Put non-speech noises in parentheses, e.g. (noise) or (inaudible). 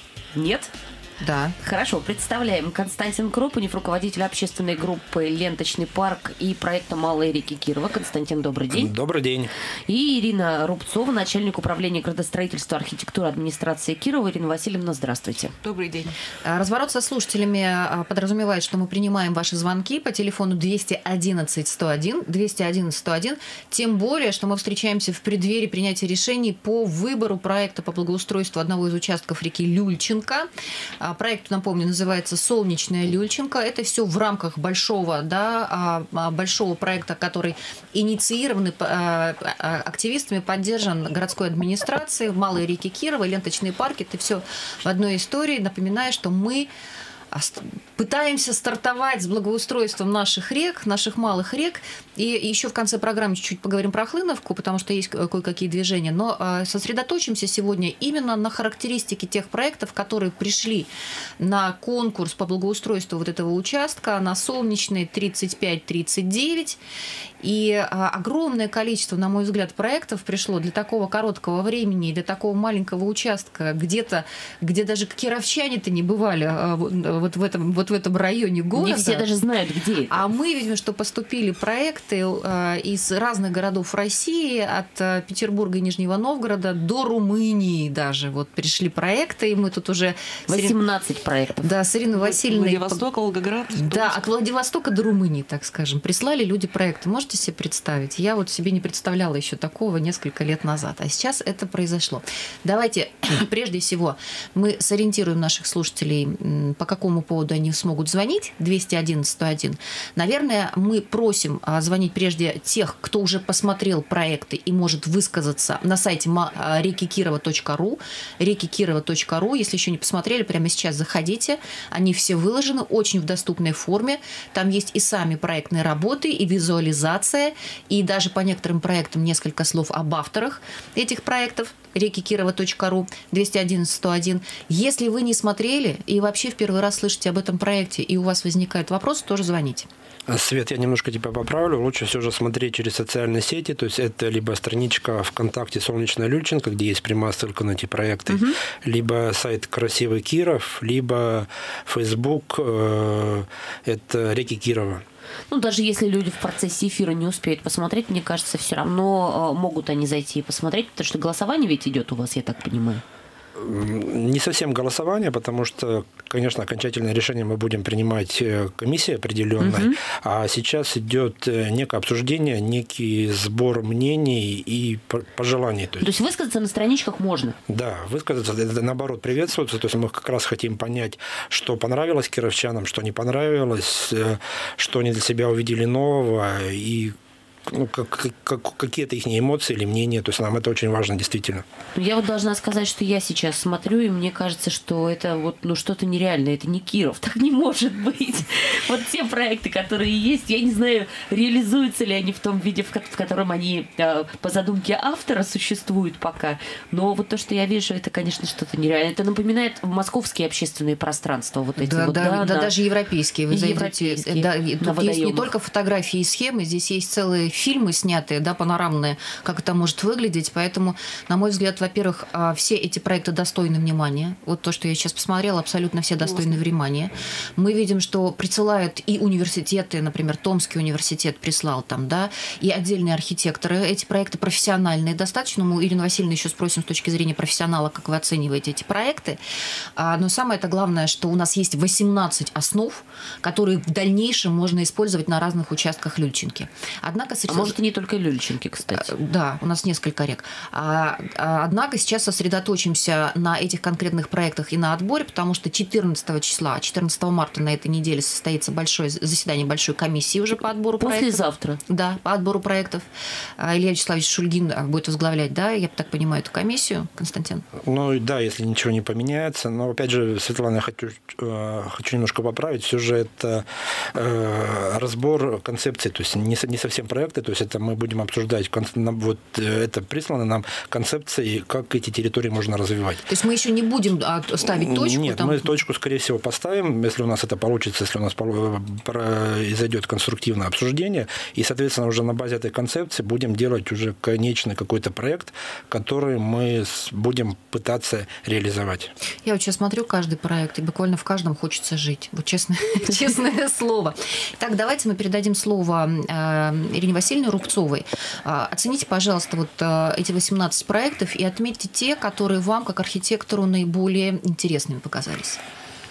Нет? Да. Хорошо, представляем. Константин Кропанев, руководитель общественной группы «Ленточный парк» и проекта «Малые реки Кирова». Константин, добрый день. Добрый день. И Ирина Рубцова, начальник управления градостроительства архитектуры администрации Кирова. Ирина Васильевна, здравствуйте. Добрый день. А, разворот со слушателями а, подразумевает, что мы принимаем ваши звонки по телефону 211 101, 211 101, тем более, что мы встречаемся в преддверии принятия решений по выбору проекта по благоустройству одного из участков реки Люльченко. А, Проект, напомню, называется «Солнечная Люльченко». Это все в рамках большого, да, а, а, большого проекта, который инициирован активистами, поддержан городской администрацией, Малые реки Кирова, ленточные парки. Это все в одной истории. Напоминаю, что мы пытаемся стартовать с благоустройством наших рек, наших малых рек. И еще в конце программы чуть-чуть поговорим про Хлыновку, потому что есть кое-какие движения. Но а, сосредоточимся сегодня именно на характеристике тех проектов, которые пришли на конкурс по благоустройству вот этого участка на солнечный 35-39. И а, огромное количество, на мой взгляд, проектов пришло для такого короткого времени, для такого маленького участка, где-то, где даже кировчане-то не бывали а, вот в этом, вот в этом районе города. Не все даже знают, где это. А мы видим, что поступили проекты а, из разных городов России, от Петербурга и Нижнего Новгорода до Румынии даже. Вот пришли проекты, и мы тут уже... 18 проектов. Да, с Ириной Васильевной... Владивосток, Волгоград. Да, от Владивостока до Румынии, так скажем. Прислали люди проекты. Можете себе представить? Я вот себе не представляла еще такого несколько лет назад, а сейчас это произошло. Давайте (clears throat) прежде всего мы сориентируем наших слушателей, по какому поводу они смогут звонить, 211 101. Наверное, мы просим а, звонить прежде тех, кто уже посмотрел проекты и может высказаться на сайте а, рекикирова.ру, рекикирова.ру. Если еще не посмотрели, прямо сейчас заходите. Они все выложены очень в доступной форме. Там есть и сами проектные работы, и визуализация и даже по некоторым проектам несколько слов об авторах этих проектов рекикирова.ру 211 101. Если вы не смотрели и вообще в первый раз слышите об этом проекте и у вас возникает вопрос, тоже звоните. Свет, я немножко тебя поправлю. Лучше все же смотреть через социальные сети. То есть это либо страничка ВКонтакте «Солнечная Люльченко», где есть прямая ссылка на эти проекты, угу. либо сайт «Красивый Киров», либо Facebook э, это «Реки Кирова». Ну, даже если люди в процессе эфира не успеют посмотреть, мне кажется, все равно э, могут они зайти и посмотреть, потому что голосование ведь идет у вас, я так понимаю. Не совсем голосование, потому что, конечно, окончательное решение мы будем принимать э, комиссией определенной, угу. а сейчас идет э, некое обсуждение, некий сбор мнений и пожеланий. То есть, то есть высказаться на страничках можно? Да, высказаться, это наоборот приветствуется, то есть мы как раз хотим понять, что понравилось кировчанам, что не понравилось, э, что они для себя увидели нового и ну, как, как, какие-то их эмоции или мнения. То есть нам это очень важно, действительно. Я вот должна сказать, что я сейчас смотрю, и мне кажется, что это вот ну, что-то нереальное. Это не Киров. (laughs) Так не может быть. Вот те проекты, которые есть, я не знаю, реализуются ли они в том виде, в котором они а, по задумке автора существуют пока. Но вот то, что я вижу, это, конечно, что-то нереальное. Это напоминает московские общественные пространства. Вот эти да, вот, да, да, да, даже европейские. Вы зайдете, европейские. Да, тут есть не только фотографии и схемы, здесь есть целые фильмы снятые, да, панорамные, как это может выглядеть. Поэтому, на мой взгляд, во-первых, а, все эти проекты достойны внимания. Вот то, что я сейчас посмотрела, абсолютно все достойны внимания. Мы видим, что присылают и университеты, например, Томский университет прислал там, да, и отдельные архитекторы. Эти проекты профессиональные достаточно. Мы Ирину Васильевну еще спросим с точки зрения профессионала, как вы оцениваете эти проекты. А, но самое это главное, что у нас есть 18 основ, которые в дальнейшем можно использовать на разных участках Люльчинки. Однако а может, и не только Люльченки, кстати. Э, да, у нас несколько рек. А, а, однако сейчас сосредоточимся на этих конкретных проектах и на отборе, потому что 14 числа, 14 марта на этой неделе состоится большое заседание большой комиссии уже по отбору Послезавтра. проектов. Послезавтра. Да, по отбору проектов. А, Илья Вячеславович Шульгин будет возглавлять, да, я так понимаю, эту комиссию, Константин? Ну, да, если ничего не поменяется. Но, опять же, Светлана, я хочу, э, хочу немножко поправить. Все же это э, разбор концепции, то есть не совсем проект, проекты, то есть это мы будем обсуждать, вот это прислано нам концепции, как эти территории можно развивать. То есть мы еще не будем а, ставить точку? Нет, там... мы точку, скорее всего, поставим, если у нас это получится, если у нас произойдет конструктивное обсуждение, и, соответственно, уже на базе этой концепции будем делать уже конечный какой-то проект, который мы будем пытаться реализовать. Я вот сейчас смотрю каждый проект, и буквально в каждом хочется жить. Вот честно, (laughs) честное слово. Так, давайте мы передадим слово э, Ирине Васильевне Рубцовой. Э, оцените, пожалуйста, вот э, эти 18 проектов и отметьте те, которые вам, как архитектору, наиболее интересными показались.